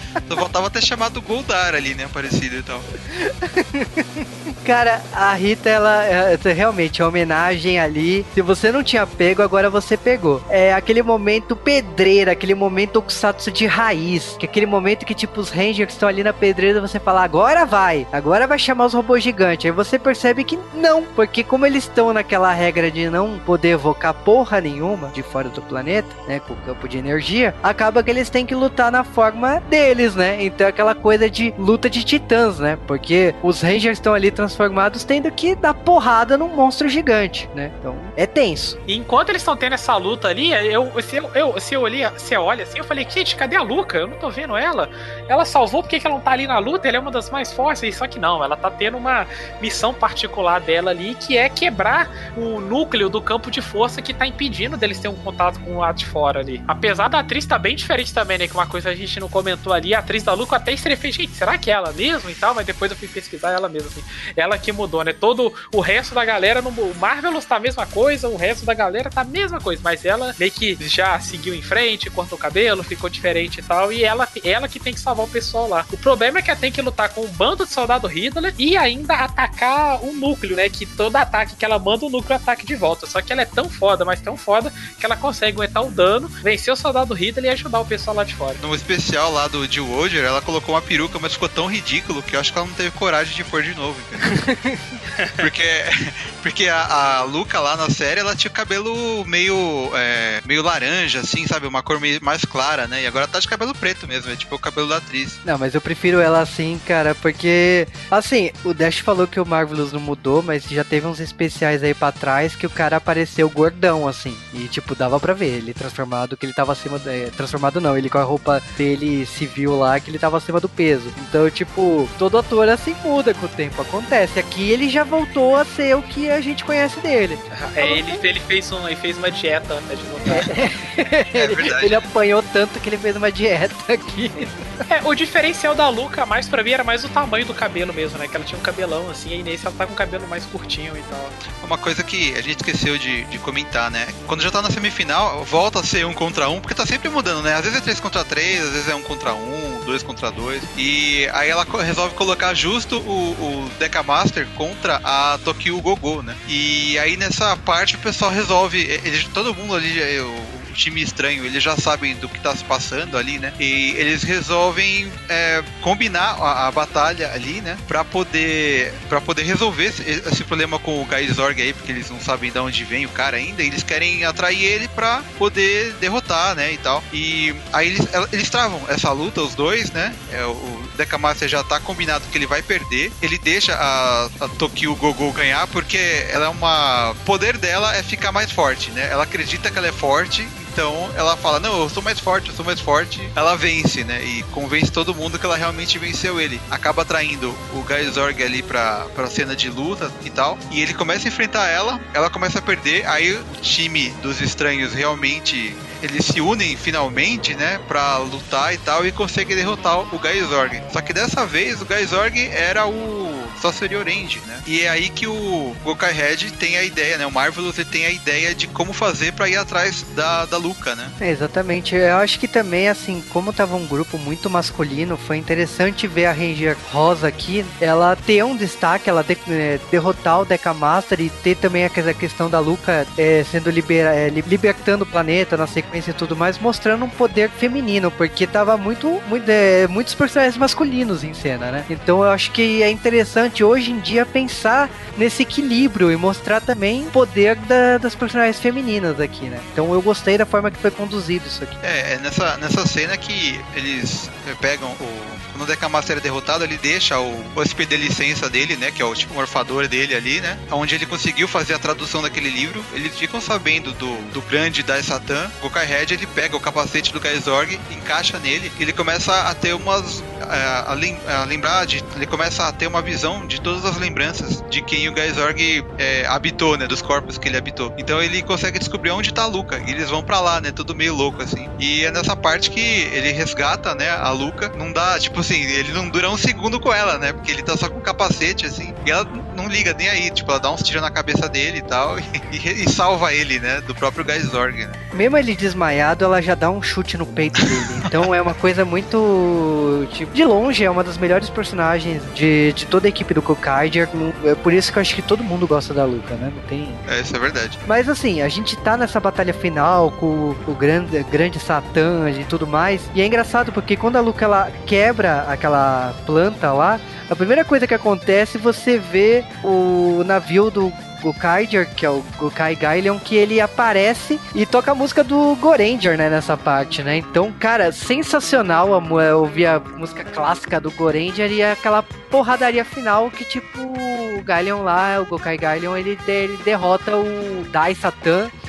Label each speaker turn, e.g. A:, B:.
A: Só faltava ter chamado Goldar ali, né? Parecido e tal.
B: Cara, a Rita, ela é, é realmente a homenagem ali. Se você não tinha pego, agora você pegou. É aquele momento pedreira, aquele momento Okusatsu de raiz. Que é aquele momento que, tipo, os Rangers estão ali na pedreira você fala, agora vai, agora vai chamar os robôs gigantes. Aí você percebe que não, porque como eles estão naquela regra de não poder evocar porra nenhuma de fora do planeta, né, com o campo de energia, acaba que eles têm que lutar na forma deles, né? Então é aquela coisa de luta de titãs, né? Porque os Rangers estão ali transformados tendo que dar porrada num monstro gigante, né? Então é tenso.
C: E enquanto eles estão tendo essa luta ali, eu, se eu, eu, se eu olhei, você olha assim, eu falei, gente, cadê a Luca? Eu não tô vendo ela. Ela salvou, por que, que ela não tá ali na luta? Ela é uma das mais fortes. Só que não, ela tá tendo uma missão particular dela ali, que é quebrar o núcleo do campo de força que tá impedindo deles terem um contato com o lado de fora ali. Apesar da atriz tá bem diferente também, né? Que uma coisa a gente não comentou ali, a atriz da Luca até estreia fez, gente, será que é ela mesmo e tal? Mas depois eu fui pesquisar ela mesmo, assim. Ela que mudou, né? Todo o resto da galera no Marvelous tá a mesma coisa, o resto da galera tá a mesma coisa, mas ela meio que já seguiu em frente, cortou o cabelo, ficou diferente e tal, e ela, ela que tem que salvar o pessoal lá. O problema é que ela tem que lutar com um bando de soldado Hitler e ainda atacar o núcleo, né? Que todo ataque que ela manda, o núcleo ataque de volta. Só que ela é tão foda, mas tão foda, que ela consegue aguentar o dano, vencer o soldado Hitler e ajudar o pessoal lá de fora.
A: No especial lá do Jill Wolger, ela colocou uma peruca, mas ficou tão ridículo que eu acho que ela não teve coragem de pôr de novo. porque porque a, a Luca lá na série, ela tinha o cabelo meio é, meio laranja, assim, sabe? Uma cor meio mais clara, né? E agora tá de cabelo preto mesmo, é tipo o cabelo da atriz.
B: Não, mas eu prefiro ela assim, cara, porque assim, o Dash falou que o Marvelous não mudou, mas já teve uns especiais aí para trás que o cara apareceu gordão, assim. E tipo, dava pra ver ele transformado, que ele tava acima. É, transformado não, ele com a roupa dele civil lá, que ele tava acima do peso. Então, tipo, todo ator assim muda com o tempo. Acontece. Aqui ele já voltou a ser o que a gente conhece dele.
C: É, ele, ele, fez um, ele fez uma dieta antes de voltar.
B: é ele, ele apanhou tanto que ele fez uma dieta aqui.
C: É, o diferencial da Luca, mais pra mim, era mais o tamanho do cabelo mesmo, né? Que ela tinha um cabelão assim, e nesse ela tá com o cabelo mais curtinho e tal.
A: Uma coisa que a gente esqueceu de, de comentar, né? Quando já tá na semifinal, volta a ser um contra um, porque tá sempre mudando, né? Às vezes é três contra três, às vezes é um contra um, dois contra dois. E aí ela resolve colocar justo o, o Deca Master contra a Tokyo Gogo, né? E aí nessa parte o pessoal resolve. Ele, todo mundo ali, o, time estranho, eles já sabem do que tá se passando ali, né? E eles resolvem é, combinar a, a, batalha ali, né? Pra poder, pra poder resolver esse, esse problema com o Gaizorg aí, porque eles não sabem de onde vem o cara ainda. eles querem atrair ele pra poder derrotar, né? E tal. E aí eles, eles travam essa luta, os dois, né? É, o Decamaster já tá combinado que ele vai perder. Ele deixa a, a Tokyo Gogo ganhar porque ela é uma. O poder dela é ficar mais forte, né? Ela acredita que ela é forte, então ela fala: Não, eu sou mais forte, eu sou mais forte. Ela vence, né? E convence todo mundo que ela realmente venceu ele. Acaba traindo o Gaizorg ali pra, pra cena de luta e tal. E ele começa a enfrentar ela, ela começa a perder. Aí o time dos estranhos realmente eles se unem finalmente, né, pra lutar e tal, e conseguem derrotar o Gaizorg. Só que dessa vez o Gaizorg era o Sorcery Orange, né? E é aí que o Gokai Red tem a ideia, né? O Marvelous tem a ideia de como fazer para ir atrás da, da Luca, né?
B: É, exatamente. Eu acho que também, assim, como tava um grupo muito masculino, foi interessante ver a Ranger Rosa aqui, ela ter um destaque, ela de, é, derrotar o Deca Master e ter também a questão da Luca é, sendo libera, é, libertando o planeta na sequência e tudo mais, mostrando um poder feminino, porque tava muito, muito é, muitos personagens masculinos em cena, né? Então eu acho que é interessante interessante hoje em dia pensar nesse equilíbrio e mostrar também o poder da, das personagens femininas aqui, né? Então eu gostei da forma que foi conduzido isso aqui.
A: É, é nessa, nessa cena que eles pegam o. Quando o Decamaster é derrotado, ele deixa o, SP de licença dele, né? Que é o tipo morfador dele ali, né? Onde ele conseguiu fazer a tradução daquele livro. Eles ficam sabendo do, do grande Dai Satan. O Kai Red ele pega o capacete do Gaizorg, encaixa nele, e ele começa a ter umas. A, a, a lembrar de. Ele começa a ter uma visão de todas as lembranças de quem o Gaizorg é, habitou, né? Dos corpos que ele habitou. Então ele consegue descobrir onde tá a Luca. E eles vão para lá, né? Tudo meio louco, assim. E é nessa parte que ele resgata, né? A Luca. Não dá, tipo assim, ele não dura um segundo com ela, né? Porque ele tá só com capacete, assim. E ela não liga nem aí. Tipo, ela dá uns tiros na cabeça dele e tal. E, e salva ele, né? Do próprio Gaizorg, né?
B: Mesmo ele desmaiado, ela já dá um chute no peito dele. Então é uma coisa muito. Tipo, de longe, é uma das melhores personagens de, de toda a equipe do Kokaider. É por isso que eu acho que todo mundo gosta da Luca, né? Não tem.
A: É, isso é verdade.
B: Mas assim, a gente tá nessa batalha final com o grande, grande Satã e tudo mais. E é engraçado porque quando a Luca ela quebra aquela planta lá, a primeira coisa que acontece, você vê o navio do Gokaiger, que é o Gokai Gailion, que ele aparece e toca a música do Goranger, né, nessa parte, né? Então, cara, sensacional a, mu- ouvir a música clássica do Goranger e aquela porradaria final que, tipo, o Gailion lá, o Gokai Gailion, ele, ele derrota o Dai Satan.